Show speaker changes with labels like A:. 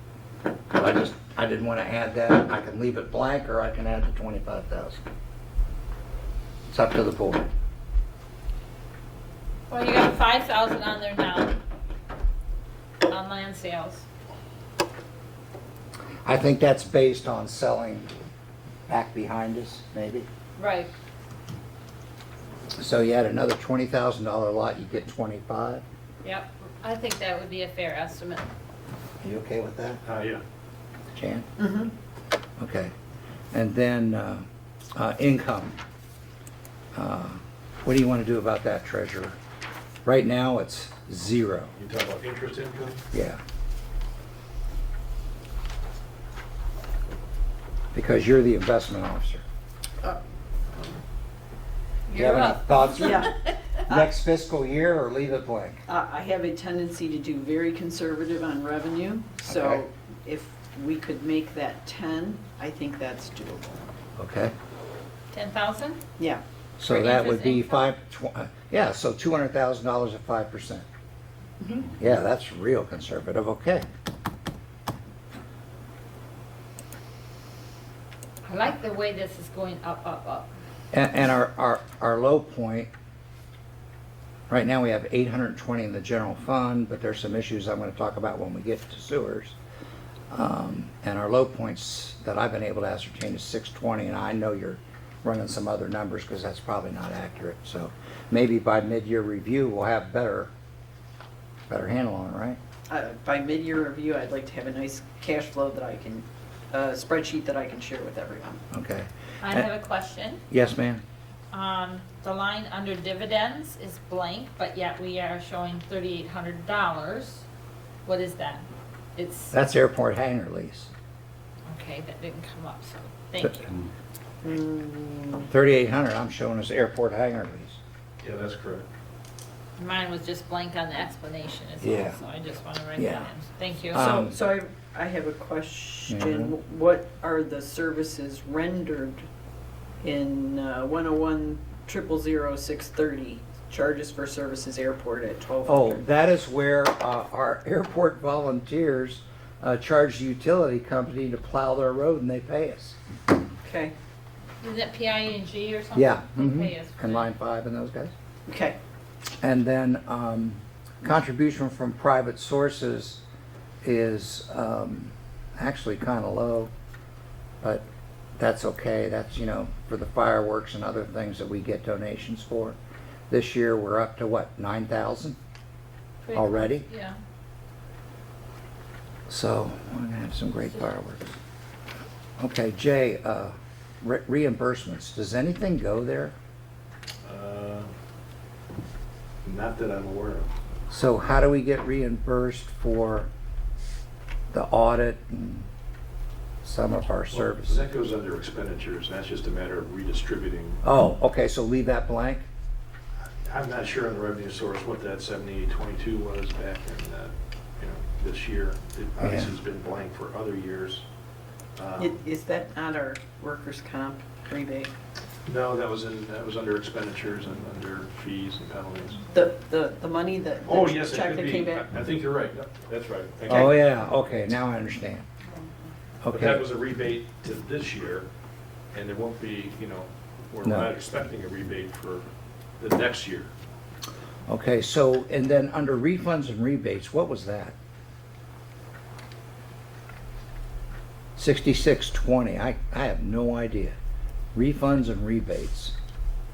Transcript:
A: But I just, I didn't want to add that. I can leave it blank or I can add the 25,000. It's up to the board.
B: Well, you got five thousand on there now. On land sales.
A: I think that's based on selling back behind us, maybe.
B: Right.
A: So you add another $20,000 lot, you get 25.
B: Yep. I think that would be a fair estimate.
A: Are you okay with that,
C: Uh, yeah.
A: Jan?
D: Mm-hmm.
A: Okay. And then uh, uh, income. Uh, What do you want to do about that, treasurer? Right now, it's zero.
C: You talk about interest income?
A: Yeah. Because you're the investment officer. Do you
B: You're
A: have any
B: up.
A: thoughts?
D: Yeah.
A: Next fiscal year or leave it blank?
D: Uh, I have a tendency to do very conservative on revenue,
A: Okay.
D: so if we could make that 10, I think that's doable.
A: Okay.
B: Ten thousand?
D: Yeah,
A: So
B: For
A: that would
B: interest
A: be
B: income?
A: five, tw- uh, yeah, so $200,000 at 5%.
B: Mm-hmm.
A: Yeah, that's real conservative, okay.
B: I like the way this is going up, up, up.
A: And, and our, our, our low point, right now we have eight hundred and twenty in the general fund, but there's some issues I'm gonna talk about when we get to sewers. Um, and our low points that I've been able to ascertain is six twenty, and I know you're running some other numbers, cause that's probably not accurate, so maybe by mid-year review, we'll have better, better handle on it, right?
D: Uh, by mid-year review, I'd like to have a nice cash flow that I can, uh, spreadsheet that I can share with everyone.
A: Okay.
B: I have a question.
A: Yes, ma'am?
B: Um, the line under dividends is blank, but yet we are showing thirty-eight hundred dollars. What is that? It's,
A: That's airport hangar lease.
B: okay, that didn't come up, so thank you.
D: Mm,
A: Thirty-eight hundred, I'm showing as airport hangar lease.
C: Yeah, that's correct.
B: Mine was just blank on the explanation as
A: Yeah.
B: well, so I just want to write that
A: Yeah.
B: in. Thank you.
A: Um,
D: So, so I, I have a question.
A: Mhm.
D: What are the services rendered in uh, 101 triple zero six thirty? Charges for services airport at 1200?
A: Oh, that is where uh, our airport volunteers uh, charge the utility company to plow their road and they pay us.
D: Okay,
B: Is it PING or something?
A: Yeah. mhm.
B: Okay, yes.
A: And Line 5 and those guys.
D: okay.
A: And then um, contribution from private sources is um, actually kind of low, but that's okay. That's, you know, for the fireworks and other things that we get donations for. This year, we're up to what, 9,000?
B: Pretty-
A: Already?
B: Yeah.
A: So we're gonna have some great fireworks. Okay, Jay, uh, re- reimbursements, does anything go there?
C: Uh, Not that I'm aware of.
A: So how do we get reimbursed for the audit and some of our
C: Well,
A: services?
C: That goes under expenditures, that's just a matter of redistributing.
A: Oh, okay, so leave that blank?
C: I'm not sure on the revenue source what that 7822 was back in, uh, you know, this year. It obviously has been blank for other years. Um,
D: I- Is that not our workers' comp rebate?
C: No, that was in, that was under expenditures and under fees and penalties.
D: The, the, the money that,
C: Oh, yes,
D: the
C: it
D: check
C: could
D: that
C: be.
D: came back?
C: I I think you're right, that's right. Thank you.
A: Oh, yeah, okay, now I understand.
C: But that
A: Okay,
C: was a rebate to this year, and it won't be, you know, we're
A: No.
C: not expecting a rebate for the next year.
A: okay, so, and then under refunds and rebates, what was that? Sixty-six twenty, I, I have no idea. Refunds and rebates.